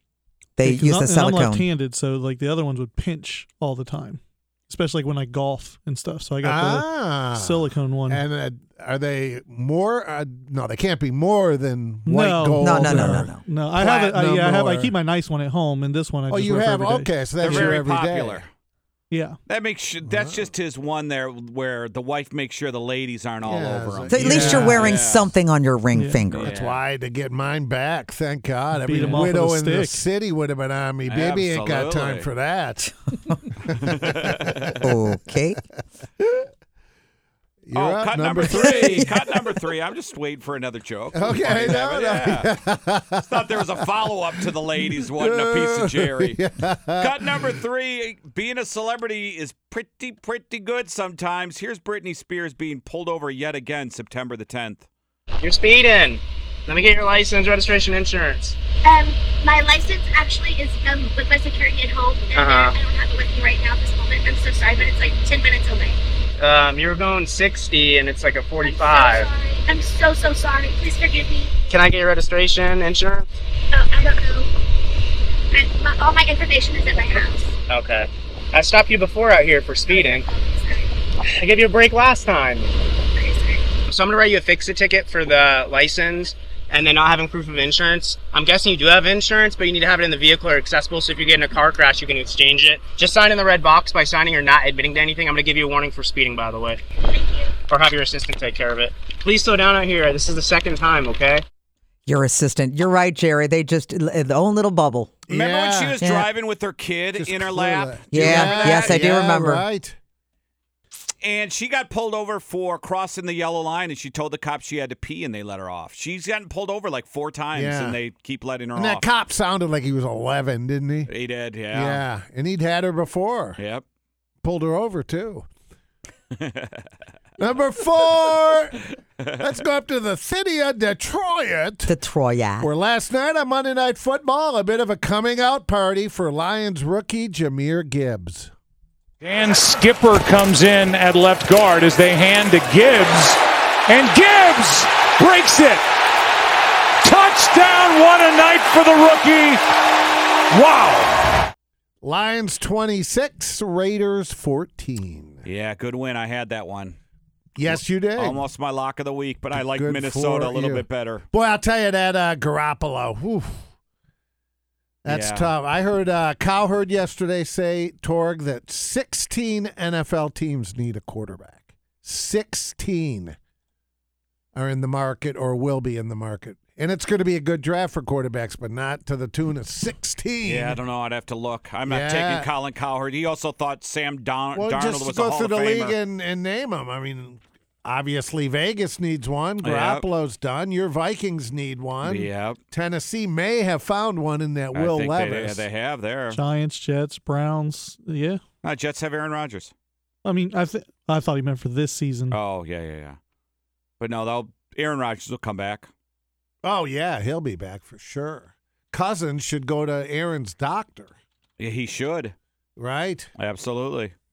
They Yeah, 'cause use I'm- and the I'm silicone. left-handed, so like the other ones would pinch all the time, especially like when I golf and stuff. So I got Ah. the silicone one. And uh, are they more? Uh, no, they can't be more than white no, gold. or no. I have it. I, platinum yeah, I have. I or- keep my nice one at home, and this one I Oh, just you wear for have- every day. okay, so They're that's your very everyday. popular. Yeah. That makes su- that's just his one there where the wife makes sure the ladies aren't all Yeah, over him. So at least you're wearing something on your ring finger. That's why I had to get mine back. Thank God. Beat Every 'em off with a widow in the stick. city would have been on me. Baby ain't got time Absolutely. for that. okay. You're oh, up, cut number number three. cut number three. I'm just waiting for another joke. Okay, Fucking no, have it, no. yeah. Just thought there was a follow up to the ladies wanting a piece of Jerry. Cut number three. Being a celebrity is pretty, pretty good sometimes. Here's Britney Spears being pulled over yet again, September the 10th. You're speeding. Let me get your license, registration, insurance. Um, my license actually is um, with my security at home, and Uh-huh. I don't have it with me right now at this moment. I'm so sorry, but it's like 10 minutes away. Um, you were going 60 and it's like a 45. I'm so, so sorry. Please forgive me. Can I get your registration, insurance? Uh, I don't know. I, my, all my information is at my house. Okay. I stopped you before out here for speeding. I gave you a break last time. So I'm gonna write you a fix-it ticket for the license and then not having proof of insurance. I'm guessing you do have insurance, but you need to have it in the vehicle or accessible so if you get in a car crash you can exchange it. Just sign in the red box by signing or not admitting to anything. I'm gonna give you a warning for speeding by the way. Or have your assistant take care of it. Please slow down out here. This is the second time, okay? Your assistant. You're right, Jerry. They just uh, the own little bubble. Remember when she was Yeah. driving with her kid in her lap? Do you Yeah. remember that? Yes, I do remember. Right. And she got pulled over for crossing the yellow line, and she told the cops she had to pee, and they let her off. She's gotten pulled over like four times, Yeah. and they keep letting her And off. that cop sounded like he was 11, didn't he? he did, Yeah. And he'd had her before. Yep. Pulled her over, too. Number four. Let's go up to the city of Detroit. Detroit. Where last night on Monday Night Football, a bit of a coming out party for Lions rookie Jameer Gibbs. Dan Skipper comes in at left guard as they hand to Gibbs. And Gibbs breaks it. Touchdown. What a night for the rookie. Wow. Lions 26, Raiders 14. Yeah, good win. I had that one. Yes, you did. Almost my lock of the week, but I like Good Minnesota a for little you. bit better. Boy, I'll tell you that uh, Garoppolo. whew, that's Yeah. tough. I heard uh, Cowherd yesterday say, Torg, that 16 NFL teams need a quarterback. 16 are in the market or will be in the market And it's going to be a good draft for quarterbacks, but not to the tune of 16. Yeah, I don't know. I'd have to look. I'm not Yeah. taking Colin Cowherd. He also thought Sam Don- Well, Darnold just was a go Hall through of the Famer. league and, and name them. I mean, obviously Vegas needs one. Yep. Garoppolo's done. Your Vikings need one. Yep. Tennessee may have found one in that I Will think they- Levis. They, have there. Giants, Jets, Browns. Yeah. Uh, Jets have Aaron Rodgers. I mean, I th- I thought he meant for this season. Oh yeah, yeah, yeah. But no, they'll Aaron Rodgers will come back. oh yeah, he'll be back for sure. Cousins should go to Aaron's doctor, Yeah, he should. right? Absolutely.